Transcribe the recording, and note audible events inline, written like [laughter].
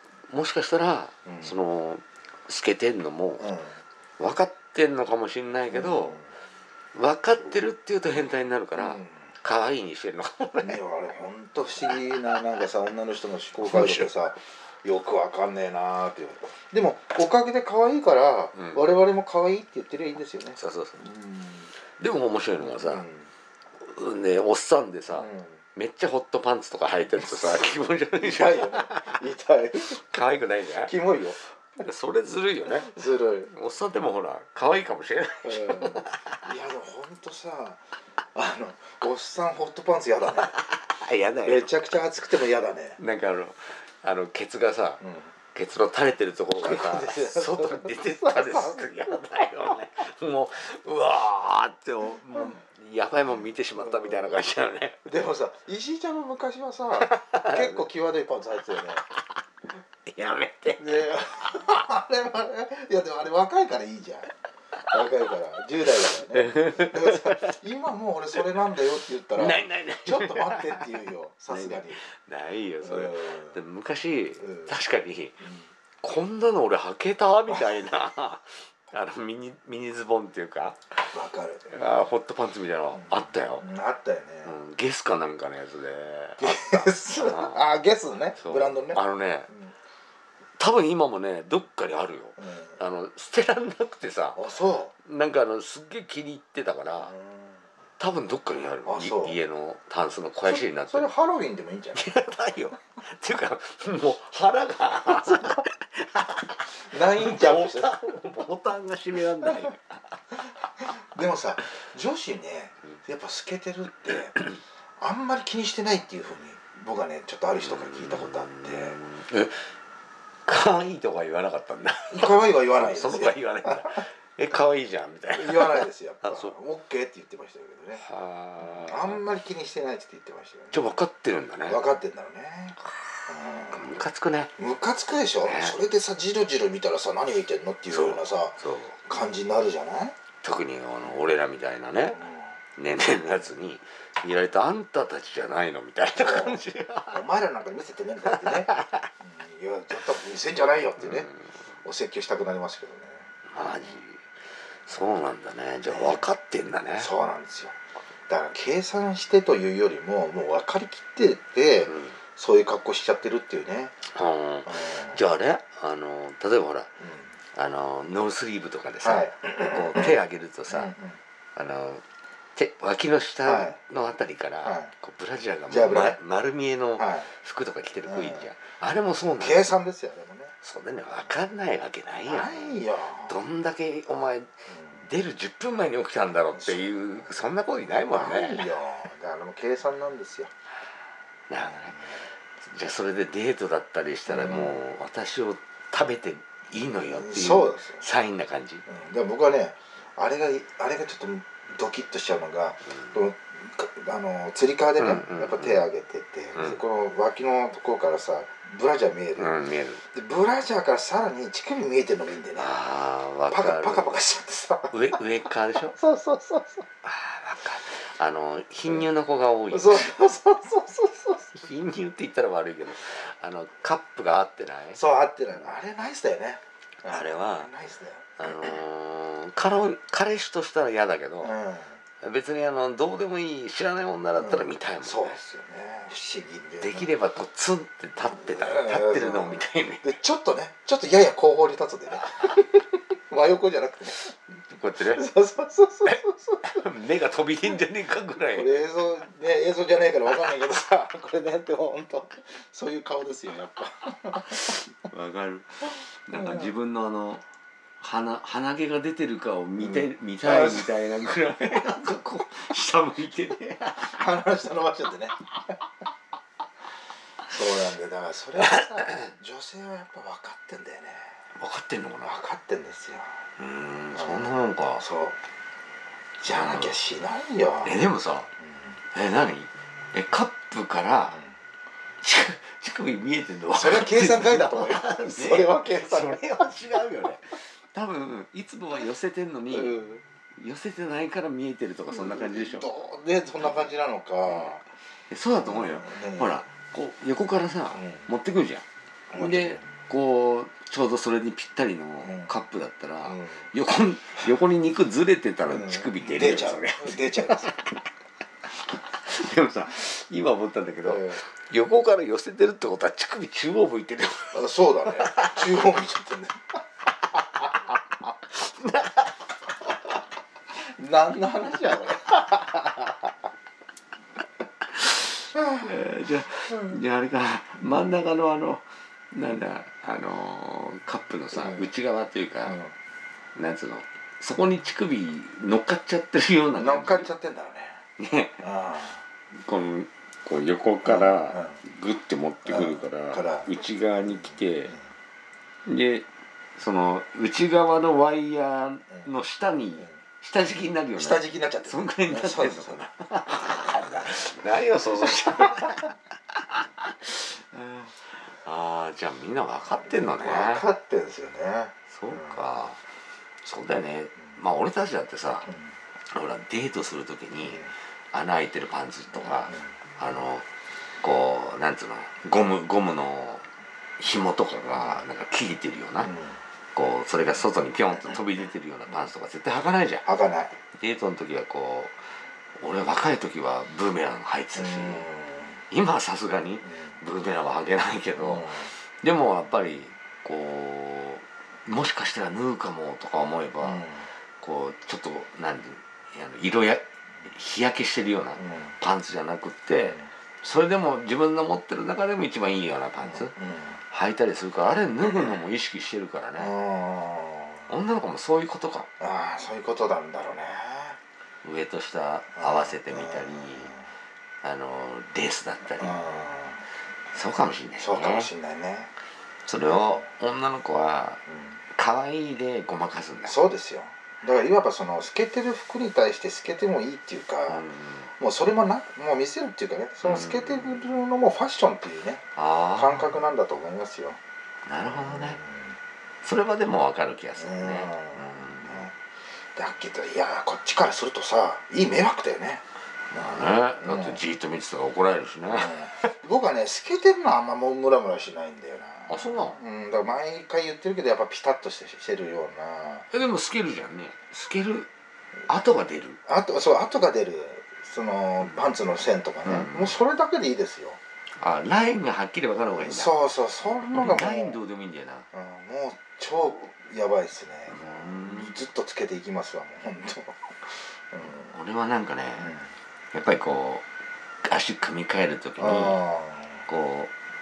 う、んもしかしたら、うんその透けてんのもうん分かってんのかもしれないけど、分かってるっていうと変態になるかうんら、可愛いにしてるのかもね、あれ本当不思議ななんかさ女の人の思考回路ってさよくわかんねえなーっていうでもおかげで可愛いから、うん我々も可愛いって言ってりゃいいんですよねそうそうそううでも面白いのがんさ、ね、おっさんでさ、うめっちゃホットパンツとか履いてると [laughs] さ気持ち悪んいじゃ痛んいよね痛い可愛くないじゃキモいよんそれずるいよねずるい、おっさんでもほら可愛いかもしれないうん、いやでもほんとさあのおっさんホットパンツやだねあ [laughs] やだめちゃくちゃ暑くても嫌だねなんかあのあのケツがさうんケツの垂れてるところがさ外に出てったですやだよねもううわーってもうやばいもん見てしまったみたいな感じだよねでもさ石井ちゃんも昔はさ結構際どいパンツ履いてたよねやめてね [laughs] あれはねいやでもあれ若いからいいじゃん若いから10代だからねだからさ今もう俺それなんだよって言ったないらないないちょっと待ってって言うよさすがにないよそれでうも昔うん確かにんこんなの俺履けたみたいなあのミニミニズボンっていうかわかるあーホットパンツみたいなのあったよ、うんあったよねうん、ゲスかなんかのやつでゲスああゲスねそうブランドねあのねうん多分今もねどっかにあるようんあの捨てらんなくてさあそなんかあのすっげえ気に入ってたかうらう多分どっかにあるあそうい家のタンスの肥やしになっんてそれるハロウィンでもいいんじゃないいらないよ [laughs] っていうかもう腹がナインジャップしてボタンボタンが閉めらんないよでもさ女子ねやっぱ透けてるってあんまり気にしてないっていうふうに僕はねちょっとある人から聞いたことあってえ可愛いとか言わなかったんだ可愛いは言わないでそすよの子は言わないんだえ可愛いじゃんみたいな言わないですよやっぱあそうオッケーって言ってましたけどねはあんあまり気にしてないって言ってましたじゃよあ分かってるんだねね分かってんだろうねムカつくねうんムカつくでしょねそれでさジロジロ見たらさ何見てんのっていうようなさそう感じになるじゃない特にあの俺らみたいなね年齢のやつに見られたあんたたちじゃないのみたいな感じがお前らなんかに見せてねえんだってねうんいやちょっと見せんじゃないよってねお説教したくなりますけどねマジそうなんだねじゃあ分かってんだねそうなんですよだから計算してというよりももう分かりきってて、うん、うんそういう格好しちゃってるっていうね、じゃあねあの例えばほらあのノースリーブとかでさ、はいこう手上げるとさ、うんうんあの手脇の下のあたりから、はいこうブラジャーがジャもう、ーブラま丸見えのはい、服とか着てる子いいじゃん、うんあれもそうなんだ計算ですよでもねそんなの分かんないわけないよないよどんだけお前出る10分前に起きたんだろうっていうそんなこといないもんなねいよだからもう計算なんですよなるほどねじゃあそれでデートだったりしたらもう私を食べていいのよっていそううですよサインな感じうんでも僕はねあれがあれがちょっとドキッとしちゃうのが、このかあのつり革でね、うんうんうんやっぱ手上げてて、うんこの脇のところからさブラジャー見える、うん、見える。でブラジャーからさらに乳首見えてるのがいいんでねああ、わかパカる。パカパカしちゃってさ上、上からでしょそうそうそうそうああ、わかる。あの、貧乳の子が多い。そうそうそうそうそう貧乳って言ったら悪いけど、あの、カップが合ってないそうあってないのあれナイスだよねあれはナイスだよあのー彼を彼氏としたら嫌だけど、別にあのどうでもいい知らない女だったら見たいもんね、そうですよね不思議でできればこうツンって立ってた立ってるのを見たいねでちょっとねちょっとやや後方に立つで [laughs] ね真横じゃなくてねこうやってねそうそうそうそうそう目が飛び出んじゃねえかぐらいこれ映像ね映像じゃないからわかんないけどさこれねでも本当そういう顔ですよやっぱわかるなんか自分のあの鼻鼻毛が出てるかを見て、見たいみたいなぐらいなんかこう下向いてね鼻の下伸ばしちゃってね [laughs] そうなんだよだからそれはさ女性はやっぱ分かってんだよね分かってんのか分なかってんですようーんそんなもんかそうじゃなきゃしないよ、えでもさえ何えカップから乳乳首見えてんのそれは計算 [laughs] 外だと思うよねそれは計そ算れ外は違うよね多分いつもは寄せてんのに、うん寄せてないから見えてるとかそんな感じでしょ、どうねそんな感じなのか、えそうだと思うよ、うんほらこう横からさ、う持ってくるじゃん、んでこうちょうどそれにぴったりのんカップだったら、うん横に横に肉ずれてたらうん乳首出るよ、出ちゃうそれ出ちゃいます [laughs] でもさ今思ったんだけど、う横から寄せてるってことは乳首中央向いてるよんそうだね中央見ちゃってんね何の話やこれ [laughs] えーじゃあじゃああれか真ん中のあのなんだあのーカップのさ、うん内側というか、うなんつうのそこに乳首乗っかっちゃってるようなん感じ乗っかっちゃってんだろうねねあこのこう横かうんうらんグッて持ってくるから,、うんから内側に来て、でその内側のワイヤーの下に、下敷きになるよあね下敷きになっちゃってるそんくらいになってんのそうそうそう何を想像した [laughs] ああじゃあみんな分かってんのね分かってんですよねそうかそうだよねまあ俺たちだってさほらデートする時に穴開いてるパンツとかあのこうなんつうのゴムゴムの紐とかがなんか切れてるような、こうそれが外にピョンと飛び出てるようなパンツとか絶対履かないじゃん開かないデートの時はこう俺若い時はブーメラン履いてたし、今はさすがにブーメランは履けないけど、でもやっぱりこうもしかしたら縫うかもとか思えば、こうちょっと何ていうのあの色や日焼けしてるようなパンツじゃなくってそれでも自分の持ってる中でも一番いいようなパンツ、履いたりするからあれ脱ぐのも意識してるからね、女の子もそういうことかああそういうことなんだろうね上と下合わせてみたり、あのレースだったり、そうかもしれないねそうかもしんないねそれを女の子は可愛いでごまかすんだそうですよだからいわばその透けてる服に対して透けてもいいっていうかんもうそれもなもう見せるっていうかねその透けてるのもファッションっていうねあ感覚なんだと思いますよあなるほどねそれはでもわかる気がするねうんうんだけどいやこっちからするとさいい迷惑だよねまあねだってじーっと見てたら怒られるしねうん僕はね透けてるのはあんまもうムラムラしないんだよなあそうなのうんだから毎回言ってるけどやっぱピタッとしてしてるようなえでも透けるじゃんね透ける跡が出るあとそう跡が出るそのパンツの線とかね、うんもうそれだけでいいですよ、あラインがはっきりわかる方がいいんだそうそうそんなのがもう、ラインうんどうでもいいんだよなもう超やばいですねうんずっとつけていきますわもう本当。俺はなんかねうんうんやっぱりこう足組み替える時にあこ